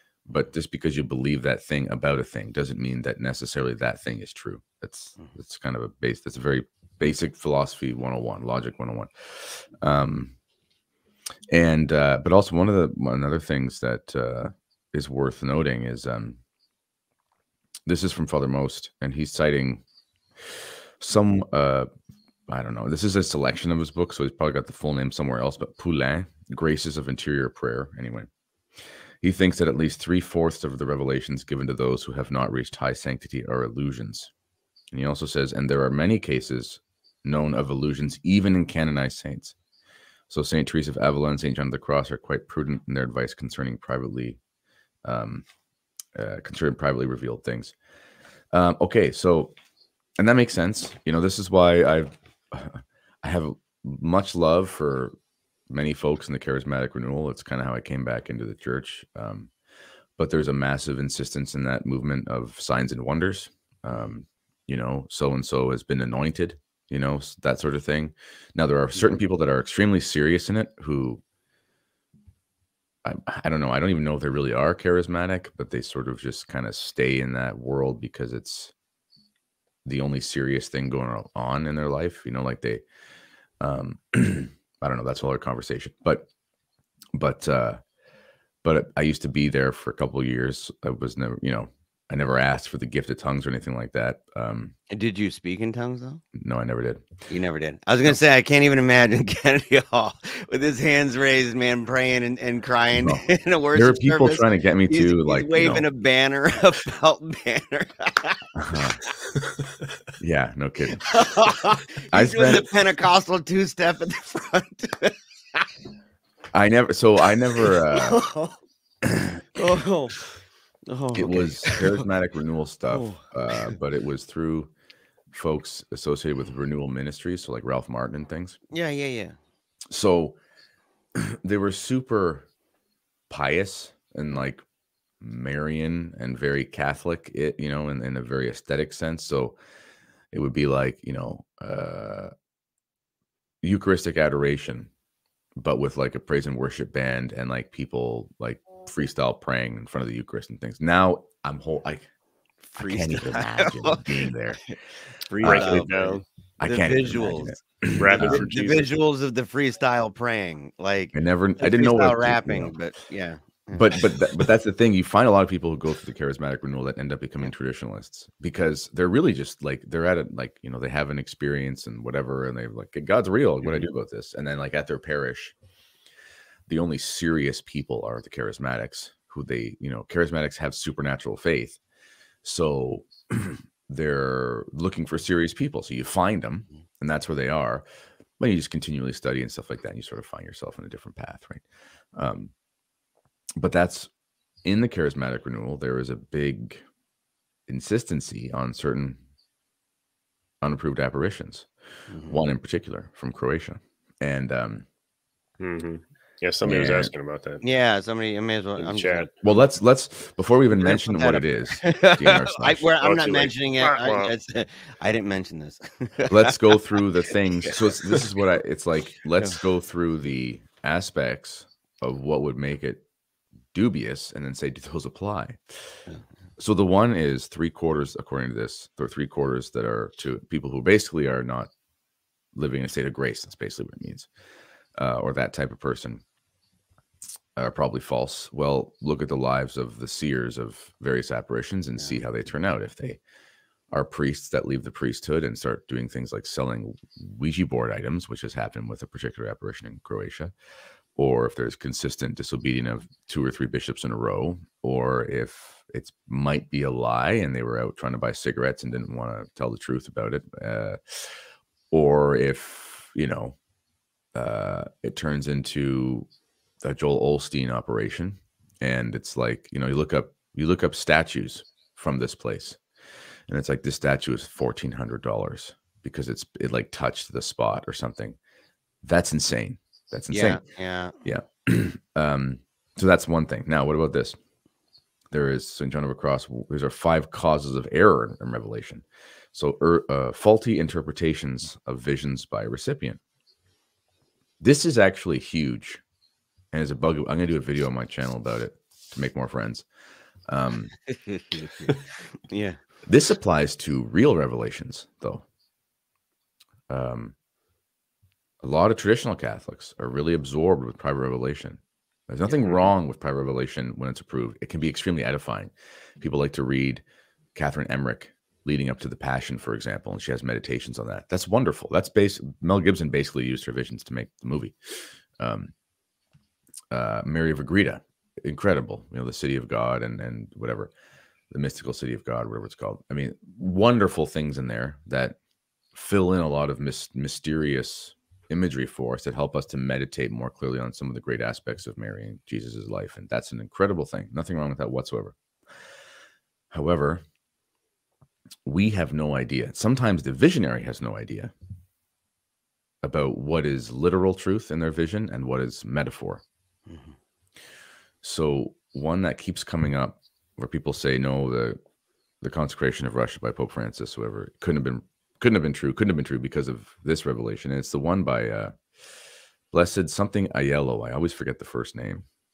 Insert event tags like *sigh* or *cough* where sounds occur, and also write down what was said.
but just because you believe that thing about a thing doesn't mean that necessarily that thing is true that's mm-hmm. that's kind of a base that's a very basic philosophy 101 logic 101 um and uh but also one of the one other things that uh is worth noting is um this is from father most and he's citing some uh i don't know this is a selection of his book so he's probably got the full name somewhere else but poulain graces of interior prayer anyway he thinks that at least three fourths of the revelations given to those who have not reached high sanctity are illusions. And he also says, and there are many cases known of illusions even in canonized saints. So Saint Teresa of Avila and Saint John of the Cross are quite prudent in their advice concerning privately, um, uh, concerning privately revealed things. Um, okay, so and that makes sense. You know, this is why I've *sighs* I have much love for many folks in the charismatic renewal. It's kind of how I came back into the church. Um, but there's a massive insistence in that movement of signs and wonders. Um, you know, so and so has been anointed, you know, that sort of thing. Now, there are certain people that are extremely serious in it who I, I don't know. I don't even know if they really are charismatic, but they sort of just kind of stay in that world because it's the only serious thing going on in their life. You know, like they, um, *clears throat* I don't know. That's all our conversation. But, but, uh, but I used to be there for a couple years. I was never, you know, I never asked for the gift of tongues or anything like that. Um, did you speak in tongues though? No, I never did. You never did. I was gonna say I can't even imagine *laughs* Kennedy Hall with his hands raised, man, praying and, and crying no. *laughs* in a worship. There are people service. trying to get me to he's, like waving you know, a banner, *laughs* a felt banner. uh-huh. Yeah, no kidding. I spent the Pentecostal two step at the front. I never. So I never. Uh, oh. *clears throat* Oh, it okay. was charismatic renewal *laughs* stuff, oh. uh, but it was through folks associated with renewal ministries, so like Ralph Martin and things. Yeah, yeah, yeah. So *clears throat* they were super pious and like Marian and very Catholic, it you know, in, in a very aesthetic sense. So it would be like, you know, uh Eucharistic adoration, but with like a praise and worship band and like people like freestyle praying in front of the Eucharist and things. Now I'm whole I, I can't even imagine being *laughs* there. Breaking it down. I the can't visuals. imagine. Rapping the, the visuals of the freestyle praying, like I never I didn't know freestyle what you rapping, know. but yeah. but but tha- but that's the thing you find a lot of people who go through the charismatic renewal that end up becoming traditionalists because they're really just like they're at it like you know they have an experience and whatever and they're like god's real what do i do mm-hmm. about this and then like at their parish the only serious people are the charismatics who they you know charismatics have supernatural faith. So *clears throat* they're looking for serious people. So you find them and that's where they are but you just continually study and stuff like that and you sort of find yourself in a different path right? Um but that's in the charismatic renewal there is a big insistency on certain unapproved apparitions. Mhm. one in particular from croatia and um hmm Yeah, somebody was asking about that Yeah, somebody. I may as well. I'm chat. well let's let's before we even We're mention what it is *laughs* I, where, I'm Oh, not too late. mentioning it. Wah, I, it's- I didn't mention this. *laughs* let's go through the *laughs* things so it's, this is what i it's like let's go through the aspects of what would make it dubious and then say do those apply so the one is three quarters according to this there are three quarters that are to people who basically are not living in a state of grace that's basically what it means uh, or that type of person are probably false well look at the lives of the seers of various apparitions and Yeah. see how they turn out if they are priests that leave the priesthood and start doing things like selling Ouija board items, which has happened with a particular apparition in Croatia, or if there's consistent disobedience of two or three bishops in a row, or if it might be a lie and they were out trying to buy cigarettes and didn't want to tell the truth about it, uh, or if you know uh, it turns into a Joel Osteen operation, and it's like you know you look up you look up statues from this place and it's like this statue is fourteen hundred dollars because it's it like touched the spot or something. That's insane. That's insane. yeah, yeah. *clears throat* um, so that's one thing. Now, what about this? There is St. John of the Cross. These are five causes of error in, in Revelation. So, er, uh, faulty interpretations of visions by recipient. This is actually huge, and it's a bug. I'm going to do a video on my channel about it to make more friends. Um, *laughs* yeah. This applies to real revelations, though. Um, a lot of traditional Catholics are really absorbed with private revelation. There's nothing wrong with private revelation when it's approved. It can be extremely edifying. People like to read Catherine Emmerich leading up to the Passion, for example, and she has meditations on that. That's wonderful. That's base. Mel Gibson basically used her visions to make the movie. Um, uh, Mary of Agreda, incredible. You know, the City of God and and whatever the mystical city of God, whatever it's called. I mean, wonderful things in there that fill in a lot of mys- mysterious imagery for us that help us to meditate more clearly on some of the great aspects of Mary and Jesus' life. And that's an incredible thing. Nothing wrong with that whatsoever. However, we have no idea. Sometimes the visionary has no idea about what is literal truth in their vision and what is metaphor. So one that keeps coming up where people say no, the the consecration of Russia by Pope Francis, whoever couldn't have been couldn't have been true, couldn't have been true because of this revelation. And it's the one by uh Blessed something Aiello. I always forget the first name.